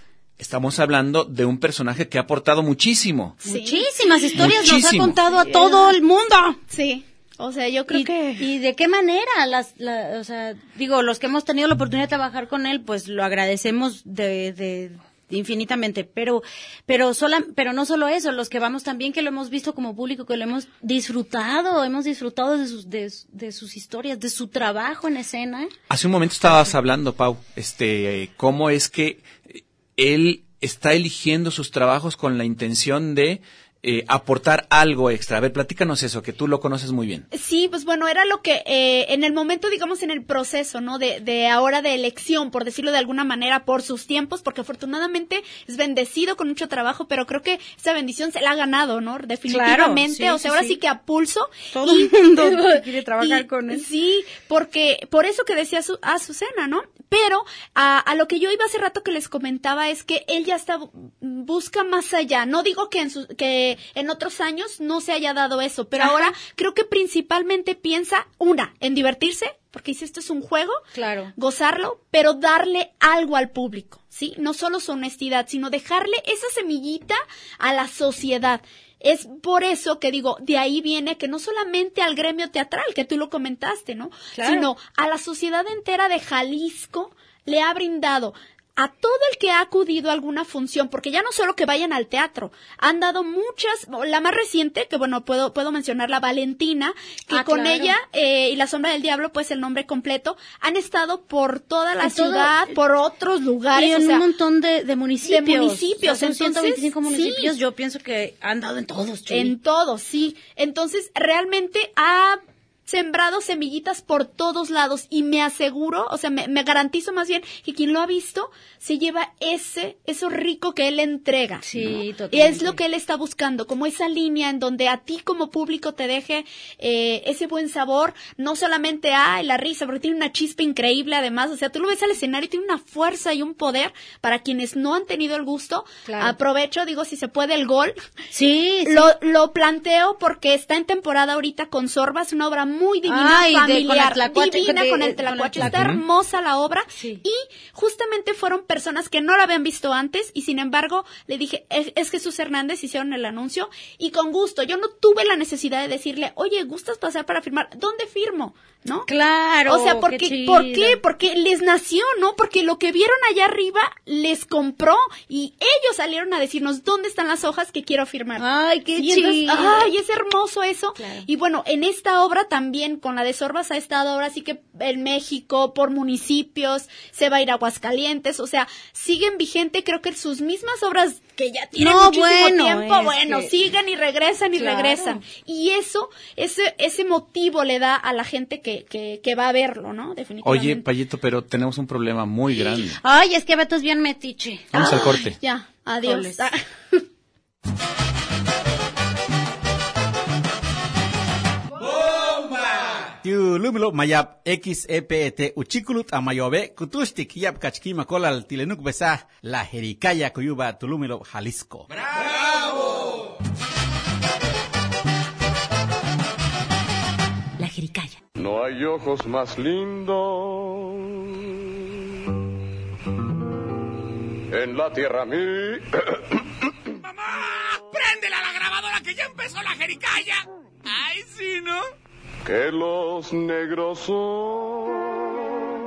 Estamos hablando de un personaje que ha aportado muchísimo. Sí. Muchísimas historias nos ha Muchísimo. contado a todo el mundo. Sí, o sea, yo creo y, que... y de qué manera, las, la- o sea, digo, los que hemos tenido la oportunidad de trabajar con él, pues lo agradecemos de, de- infinitamente, pero, pero sola, pero no solo eso, los que vamos también que lo hemos visto como público, que lo hemos disfrutado, hemos disfrutado de sus, de, de sus historias, de su trabajo en escena. Hace un momento estabas hablando, Pau, este, eh, cómo es que eh, él está eligiendo sus trabajos con la intención de eh, aportar algo extra. A ver, platícanos eso, que tú lo conoces muy bien. Sí, pues bueno, era lo que eh, en el momento, digamos, en el proceso, ¿no? De, de ahora de elección, por decirlo de alguna manera, por sus tiempos, porque afortunadamente es bendecido con mucho trabajo, pero creo que esa bendición se la ha ganado, ¿no? Definitivamente, sí, o sea, sí, ahora sí. sí. que a pulso. Todo el mundo quiere trabajar con él. Sí, porque por eso que decía Su- Azucena, ¿no? Pero a, a lo que yo iba hace rato que les comentaba es que él ya está bu- busca más allá. No digo que en su- que en otros años no se haya dado eso, pero ahora creo que principalmente piensa una en divertirse, porque dice esto es un juego, Claro. gozarlo, pero darle algo al público, ¿sí? No solo su honestidad, sino dejarle esa semillita a la sociedad. Es por eso que digo, de ahí viene que no solamente al gremio teatral, que tú lo comentaste, ¿no? Claro. Sino a la sociedad entera de Jalisco le ha brindado a todo el que ha acudido a alguna función, porque ya no solo que vayan al teatro, han dado muchas, la más reciente, que bueno, puedo, puedo mencionar la Valentina, que Ah, con claro. ella eh, y La Sombra del Diablo, pues el nombre completo, han estado por toda la En todo- ciudad, por otros lugares, y en o sea, un montón de, de municipios. de municipios, O sea, son entonces, 125 sí. municipios, yo pienso que han dado en todos, Chuy. en todo, sí. Entonces, realmente ha sembrado semillitas por todos lados y me aseguro, o sea, me, me garantizo más bien que quien lo ha visto se lleva ese, eso rico que él entrega. Sí, Y es totalmente. lo que él está buscando, como esa línea en donde a ti como público te deje eh, ese buen sabor, no solamente ay, la risa, porque tiene una chispa increíble además, o sea, tú lo ves al escenario y tiene una fuerza y un poder para quienes no han tenido el gusto. Claro. Aprovecho, digo, si se puede el gol, Sí, sí. lo, lo planteo porque está en temporada ahorita con Sorbas, una obra muy divina, Ay, de- con el familiar, tlacuache, divina de- con con el el tlacuache. tlacuache. Está hermosa la obra. Sí. Y justamente fueron personas que no la habían visto antes y sin embargo le dije, es, es Jesús Hernández, hicieron el anuncio y con gusto. Yo no tuve la necesidad de decirle, oye, ¿gustas pasar para firmar? ¿Dónde firmo? ¿No? Claro. o sea, porque, ¿por qué? chido. Porque les nació, ¿no? Porque lo que vieron allá arriba les compró y ellos salieron a decirnos dónde están las hojas que quiero firmar. Ay, qué Y entonces, chido. ay, es hermoso eso. Claro. Y bueno, en esta obra también, con la de Sorbas, ha estado ahora sí que en México, por municipios, se va a ir a Aguascalientes, o sea, siguen vigente, creo que sus mismas obras que ya tienen No, muchísimo bueno, tiempo, es bueno, que- siguen y regresan y Claro. regresan. Y eso, ese, ese motivo le da a la gente que, que, que va a verlo, ¿no? Definitivamente. Oye, Payito, pero tenemos un problema muy grande. Ay, es que Beto es bien metiche. Vamos al corte. Ya, adiós. Híjoles. Ah. Tiulumilo mayap E XEPET uchikulut amayobe kutushtik yap kachkima kolal tilenuk besah la jericaya cuyuba tulumilo Jalisco. La jericaya. No hay ojos más lindos en la tierra mí. ¡Mamá! ¡Préndela la grabadora que ya empezó la jericaya! ¡Ay, sí, no! Que los negros son.